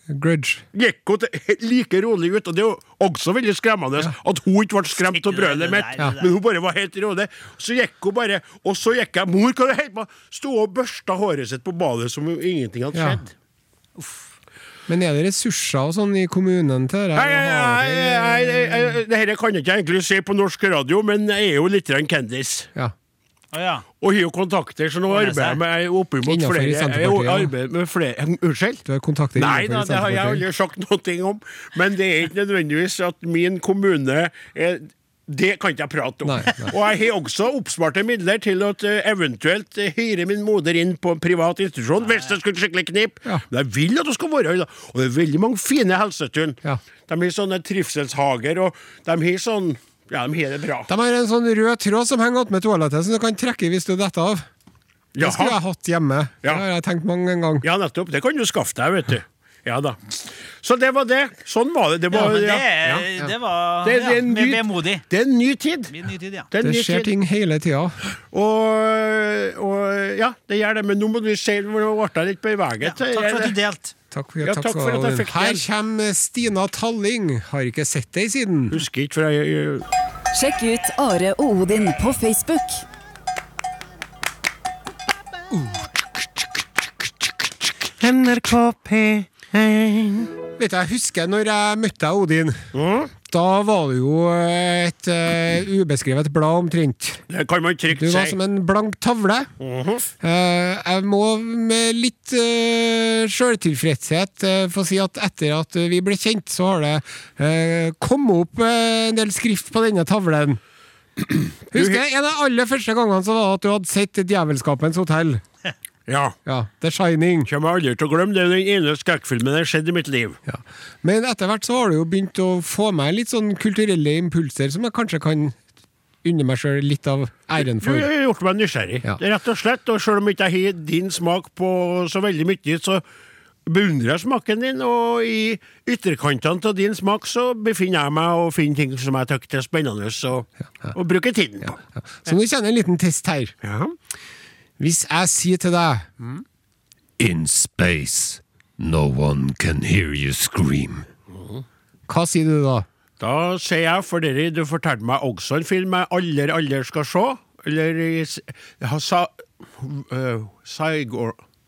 Grudge. Gikk hun til- like rolig ut, og det er jo også veldig skremmende at hun ikke ble skremt av brølet mitt, Det der, det der. men hun bare var helt rolig. Så gikk hun bare, og så gikk jeg 'mor, hva er det helt på?' Sto og børsta håret sitt på badet som om ingenting hadde Ja. skjedd. Men er det ressurser og sånn i kommunen til det? Nei, nei, nei, nei, nei, nei, det her kan jeg ikke egentlig si på norsk radio, men jeg er jo litt grann kendis. Ja. Å ja. Og har jo kontakter, så nå Ordner arbeider seg. jeg meg oppimot Innenfor i flere Jeg Senterpartiet, ja. arbeider med flere Unnskyld? Du har kontakter Nei da, innenfor i det har jeg Senterpartiet. aldri sagt noe om. Men det er ikke nødvendigvis at min kommune er det kan ikke jeg prate om. Nei, nei. Og jeg har også oppsparte midler til å eh, eventuelt eh, hyre min moder inn på en privat institusjon hvis det skulle skikkelig knip. Ja. Men jeg vil at hun skal være i det. Og det er veldig mange fine helsetun. Ja. De har sånne trivselshager, og de har sånn Ja, de har det bra. De har en sånn rød tråd som henger attmed toalettet, som du kan trekke hvis du detter av. Det skulle Jaha. jeg hatt hjemme. Ja. Det har jeg tenkt mange en gang. Ja, nettopp. Det kan du skaffe deg, vet du. Ja da. Så det var det. Sånn var det. Det, ja var, men det, ja. er- det var Det- det er Ah, ja, en med- ny- vemodig. det er en ny tid. Min nye tid, ja. Det er en ny Det skjer tid. ting hele tida. Og, og ja, det gjør det. Men nå må du se hvor du ble litt ja. beveget. Takk for at du delte. Takk for, Ja, takk for at jeg fikk Her det. kommer Stina Talling. Har ikke sett deg siden. Husker ikke, for jeg Sjekk ut Are og Odin på Facebook. NRK P1 Vet du, Jeg husker når jeg møtte deg, Odin. Mm. Da var det jo et eh, ubeskrevet blad omtrent. Det kan man trygt Du var som si. en blank tavle. Mhm. Eh, jeg må med litt uh, sjøltilfredshet eh, få si at etter at vi ble kjent, så har det eh, kommet opp eh, en del skrift på denne tavlen. Husker jeg, En av de aller første gangene så var det at du hadde sett Djevelskapens hotell. Ja. Ja, The Shining. Kommer aldri til å glemme det. er Den ene skrekkfilmen jeg har sett i mitt liv. Ja. Men etter hvert så har du jo begynt å få meg litt sånn kulturelle impulser som jeg kanskje kan unne meg sjøl litt av æren Du for. har gjort meg nysgjerrig, Ja. Det er rett og slett. Og selv om ikke jeg har din smak på så veldig mye, så beundrer jeg smaken din. Og i ytterkantene av din smak så befinner jeg meg og finner ting som jeg tykker er spennende, og, og bruker tiden på. Ja. Så nå kjenner jeg en liten test her. Ja. Hvis jeg sier til deg In space, no one can hear you scream. Hva sier du da? Da sier jeg for dere, du fortalte meg også en film jeg aldri, aldri skal se. Eller i s- ja, sa, øh, Saigor...